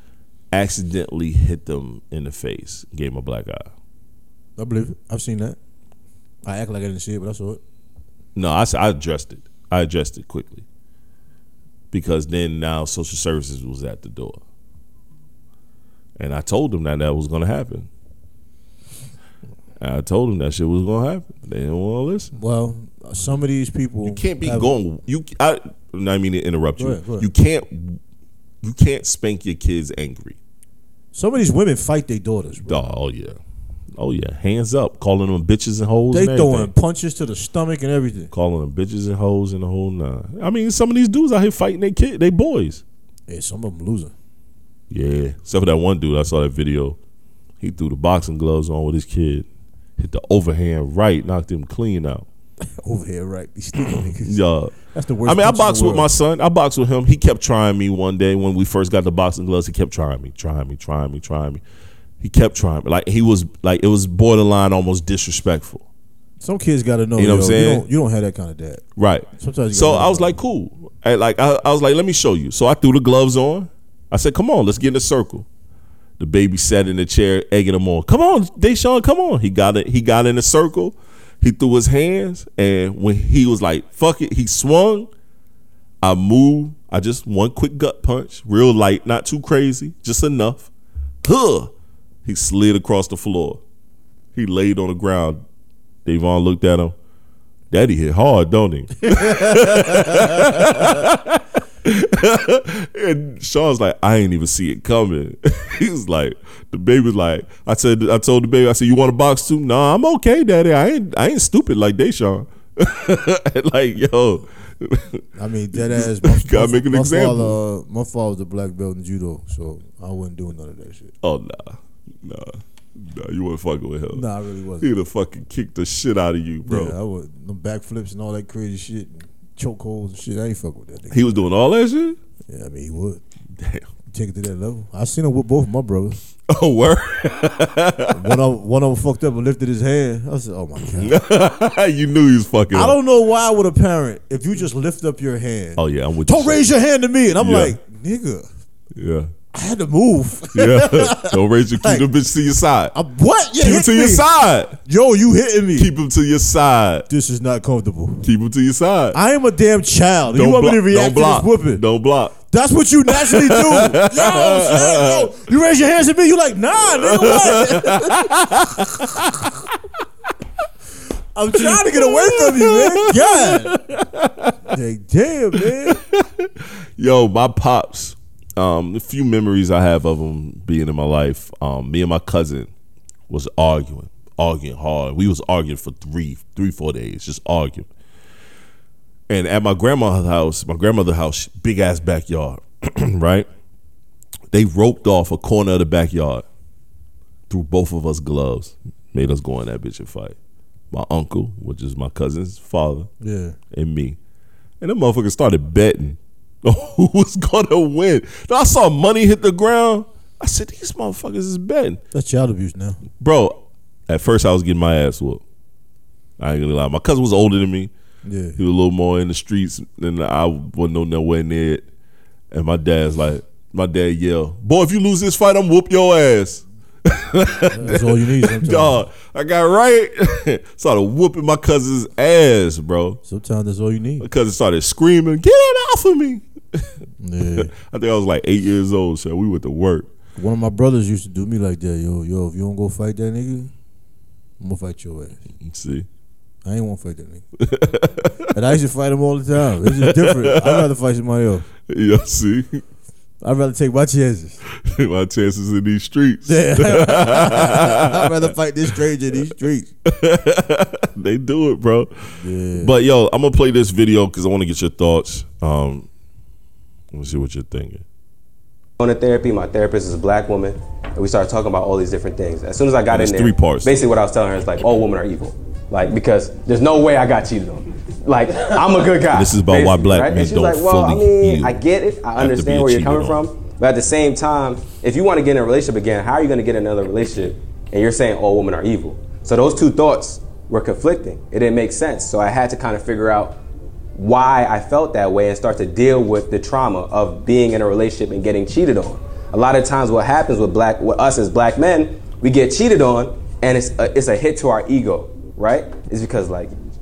accidentally hit them in the face, gave them a black eye. I believe it. I've seen that. I act like I didn't see it, but I saw it. No, I, s- I addressed it. I addressed it quickly because then now social services was at the door, and I told them that that was going to happen. I told them that shit was gonna happen. They didn't want to listen. Well, some of these people You can't be have- going. You, I, I mean to interrupt you. Go ahead, go ahead. You can't, you can't spank your kids angry. Some of these women fight their daughters. Bro. Oh, oh, yeah, oh yeah. Hands up, calling them bitches and hoes. They and everything. throwing punches to the stomach and everything. calling them bitches and hoes and the whole nine. I mean, some of these dudes out here fighting their kid, they boys. Yeah, some of them losing. Yeah, except for that one dude. I saw that video. He threw the boxing gloves on with his kid, hit the overhand right, knocked him clean out. Over here, right? These stupid niggas. Yeah. That's the worst I mean, punch I in the boxed with world. my son. I boxed with him. He kept trying me one day when we first got the boxing gloves. He kept trying me, trying me, trying me, trying me. He kept trying me. Like he was like it was borderline almost disrespectful. Some kids got to know. You yo, know what I'm saying? You don't, you don't have that kind of dad. Right. Sometimes you so gotta- I was like, cool. I, like I, I was like, let me show you. So I threw the gloves on. I said, come on, let's get in a circle. The baby sat in the chair, egging him on. Come on, Deshaun, come on. He got it. He got in a circle. He threw his hands, and when he was like, fuck it, he swung. I moved. I just one quick gut punch, real light, not too crazy, just enough. Huh. He slid across the floor. He laid on the ground. Davon looked at him. Daddy hit hard, don't he? and Sean's like, I ain't even see it coming. he was like, the baby was like, I said, I told the baby, I said, you want to box too? Nah, I'm okay, daddy. I ain't, I ain't stupid like Deshaun. like, yo, I mean, dead ass. My, Gotta my- make an my example. Father, uh, my father was a black belt in judo, so I wasn't doing none of that shit. oh nah, nah, nah, you weren't fucking with him. Nah, I really wasn't. He'd have fucking kicked the shit out of you, bro. Yeah, I was the backflips and all that crazy shit, and chokeholds and shit. I ain't fuck with that nigga. He was doing all that shit. yeah, I mean, he would Damn. take it to that level. I seen him with both of my brothers. Oh, word. one of one of them fucked up and lifted his hand. I said, "Oh my god." you knew he was fucking. I up. don't know why with a parent if you just lift up your hand. Oh yeah, I'm with. Don't you. raise your hand to me, and I'm Yeah. like, nigga, Yeah, I had to move. yeah. don't raise your keep Like- the bitch to your side. I'm, what? You Keep him hit to me. your side. Yo, you hitting me? Keep him to your side. this is not comfortable. Keep him to your side. I am a damn child. you want me to block- react block. to this whooping? Don't block. That's what you naturally do. yo, yo, you raise your hands at me. You like, nah, nigga, what? I'm trying to get away from you, man. God, like, damn, man. Yo, my pops. Um, a few memories I have of him being in my life. Um, me and my cousin was arguing, arguing hard. We was arguing for three, three, four days, just arguing. And at my grandma's house, my grandmother's house, big ass backyard, right? They roped off a corner of the backyard, threw both of us gloves, made us go in that bitch and fight. My uncle, which is my cousin's father, Yeah. and me. And them motherfuckers started betting on who was gonna win. Then I saw money hit the ground. I said, these motherfuckers is betting. That's child abuse now. Bro, at first I was getting my ass whooped. I ain't gonna lie. My cousin was older than me. Yeah. He was a little more in the streets than I wasn't no nowhere near it. And my dad's like, my dad yelled, Boy, if you lose this fight, I'm whoop your ass. That's all you need sometimes. Dog, I got right. started whooping my cousin's ass, bro. Sometimes that's all you My need. cousin started screaming, Get it off of me. Yeah. I think I was like eight years old, so we went to work. One of my brothers used to do me like that. Yo, yo, if you don't go fight that nigga, I'm gonna fight your ass. See, I ain't want to fight that nigga. and I used to fight him all the time. It's just different. I'd rather fight somebody else. yeah, see I'd rather take my chances. my chances in these streets. Yeah. I'd rather fight this stranger in these streets. they do it, bro. But yo, I'm gonna play this video because I want to get your thoughts. Um, let me see what you're thinking. going to therapy. My therapist is a black woman, and we started talking about all these different things. As soon as I got There's in there, three parts. basically what I was telling her is like, all women are evil, like because there's no way I got cheated on. Like I'm a good guy. This is about why basically, black right? men and she's don't like, well, I fully mean, heal I get it. after I being understand where you're coming cheated on. from. But at the same time, if you want to get in a relationship again, how are you going to get in another relationship and you're saying all women are evil? So those two thoughts were conflicting. It didn't make sense. So I had to kind of figure out why I felt that way and start to deal with the trauma of being in a relationship and getting cheated on. A lot of times what happens with black with us as black men, we get cheated on and it's a, it's a hit to our ego, right? It's because like